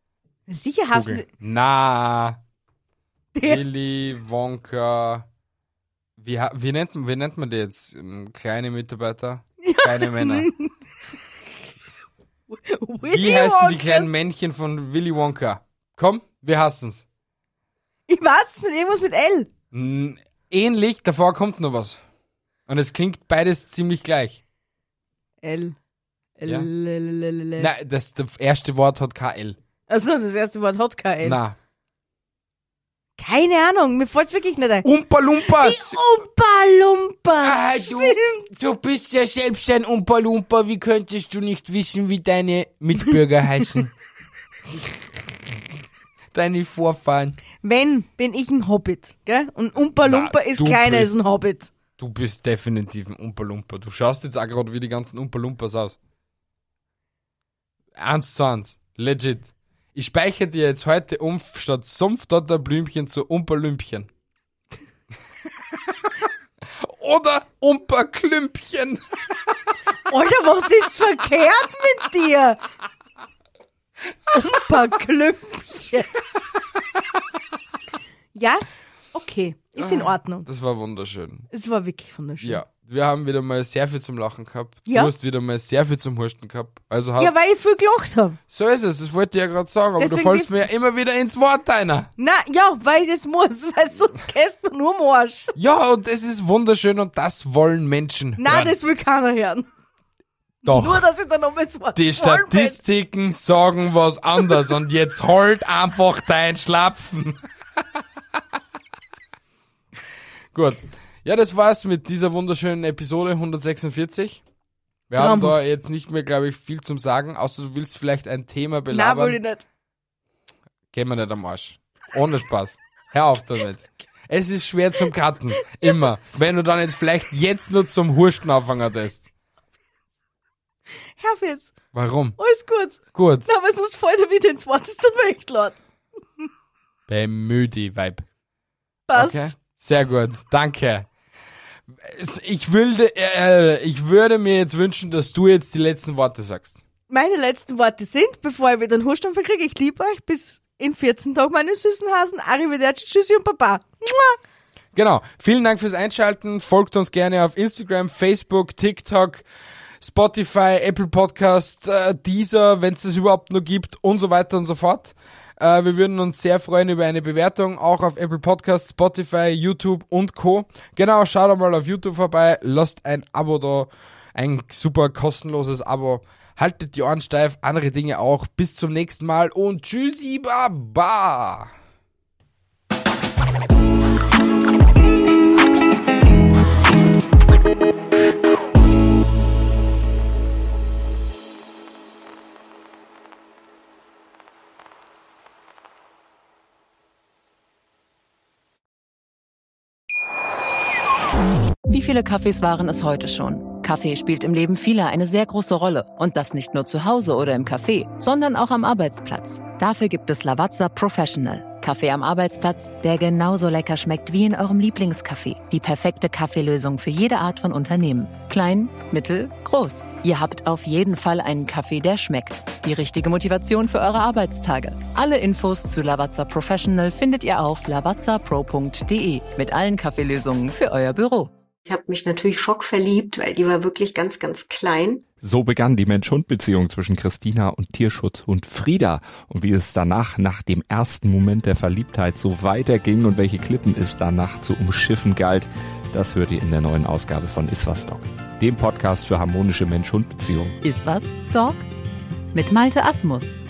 Sicher hassen Google. Na. die. die Willy Wonka. Wie, ha- wie, nennt, man- wie nennt man die jetzt? Ähm, Kleine Mitarbeiter? Kleine Männer. Willy Wie heißen die Wonkas. kleinen Männchen von Willy Wonka? Komm, wir hassen's. Ich weiß es nicht, irgendwas mit L. N- Hm, Ähnlich, davor kommt noch was. Und es klingt beides ziemlich gleich. L. L. Ja. L, L, L, L. Nein, das, das erste Wort hat KL. Achso, das erste Wort hat kein L. Na, Keine Ahnung, mir fällt's wirklich nicht ein. Umpa Lumpas! Opa Ah, Lumpa! du, Stimmt! du bist ja selbst ein Umpa Lumpa. Wie könntest du nicht wissen, wie deine Mitbürger heißen? Deine Vorfahren. Wenn, bin ich ein Hobbit, gell? Und Umpa Na, Lumpa ist du kleiner bist- als ein Hobbit. Du bist definitiv ein Umpa Lumpa. Du schaust jetzt auch gerade wie die ganzen Umpa Lumpas aus. Eins zu eins. Legit. Ich speichere dir jetzt heute um statt Sumpfdotterblümchen zu Umpa-Lümpchen. Oder Umpa-Klümpchen. Alter, was ist verkehrt mit dir? Umpa Klümpchen. Ja? Okay, ist in Ordnung. Das war wunderschön. Es war wirklich wunderschön. Ah. Ja, wir haben wieder mal sehr viel zum Lachen gehabt. Ja. Du hast wieder mal sehr viel zum Hurschten gehabt. Also hat, Ja, weil ich viel gelacht habe. so ist es, das wollte ich ja gerade sagen, aber Deswegen du fällst die- mir ja immer wieder ins Wort einer. Na, ja, weil ich das muss, weil sonst käst man nur am Arsch. Ja, und es ist wunderschön und das wollen Menschen. Na, hören. das will keiner hören. Nur, Doch. dass ich dann nochmal ins Wort Die gefallen bin. Statistiken sagen was anderes und jetzt halt einfach dein Schlapfen. Gut. Ja, das war's mit dieser wunderschönen Episode 146. Wir haben da Traumhaft. jetzt nicht mehr, glaube ich, viel zum Sagen, außer du willst vielleicht ein Thema Na, belabern. will ich nicht. Gehen wir nicht am Arsch. Ohne Spaß. Hör auf damit. Es ist schwer zum Cutten. Immer. Wenn du dann jetzt vielleicht jetzt nur zum Hurschten anfangen tust. Herr jetzt, Warum? alles gut. Gut. Na, aber sonst fällt er wieder ins Wort, das tut mir echt leid. Bemühe dich, Weib. Passt. Okay? Sehr gut. Danke. Ich würde, äh, ich würde mir jetzt wünschen, dass du jetzt die letzten Worte sagst. Meine letzten Worte sind, bevor ich wieder einen Hurstum verkriege, ich liebe euch bis in 14 Tagen, meine süßen Hasen. Arrivederci, tschüssi und Baba. Mua. Genau. Vielen Dank fürs Einschalten. Folgt uns gerne auf Instagram, Facebook, TikTok, Spotify, Apple Podcast, äh, Deezer, wenn es das überhaupt nur gibt und so weiter und so fort. Äh, wir würden uns sehr freuen über eine Bewertung, auch auf Apple Podcast, Spotify, YouTube und Co. Genau, schaut einmal auf YouTube vorbei, lasst ein Abo da, ein super kostenloses Abo. Haltet die Ohren steif, andere Dinge auch. Bis zum nächsten Mal und tschüssi, baba! Wie viele Kaffees waren es heute schon? Kaffee spielt im Leben vieler eine sehr große Rolle. Und das nicht nur zu Hause oder im Café, sondern auch am Arbeitsplatz. Dafür gibt es Lavazza Professional. Kaffee am Arbeitsplatz, der genauso lecker schmeckt wie in eurem Lieblingscafé. Die perfekte Kaffeelösung für jede Art von Unternehmen. Klein, mittel, groß. Ihr habt auf jeden Fall einen Kaffee, der schmeckt. Die richtige Motivation für eure Arbeitstage. Alle Infos zu Lavazza Professional findet ihr auf lavazzapro.de mit allen Kaffeelösungen für euer Büro. Ich habe mich natürlich schockverliebt, weil die war wirklich ganz, ganz klein. So begann die Mensch-Hund-Beziehung zwischen Christina und Tierschutz und Frieda. Und wie es danach, nach dem ersten Moment der Verliebtheit, so weiterging und welche Klippen es danach zu umschiffen galt, das hört ihr in der neuen Ausgabe von Iswas Dog, dem Podcast für harmonische Mensch-Hund-Beziehungen. Ist was, Dog? Mit Malte Asmus.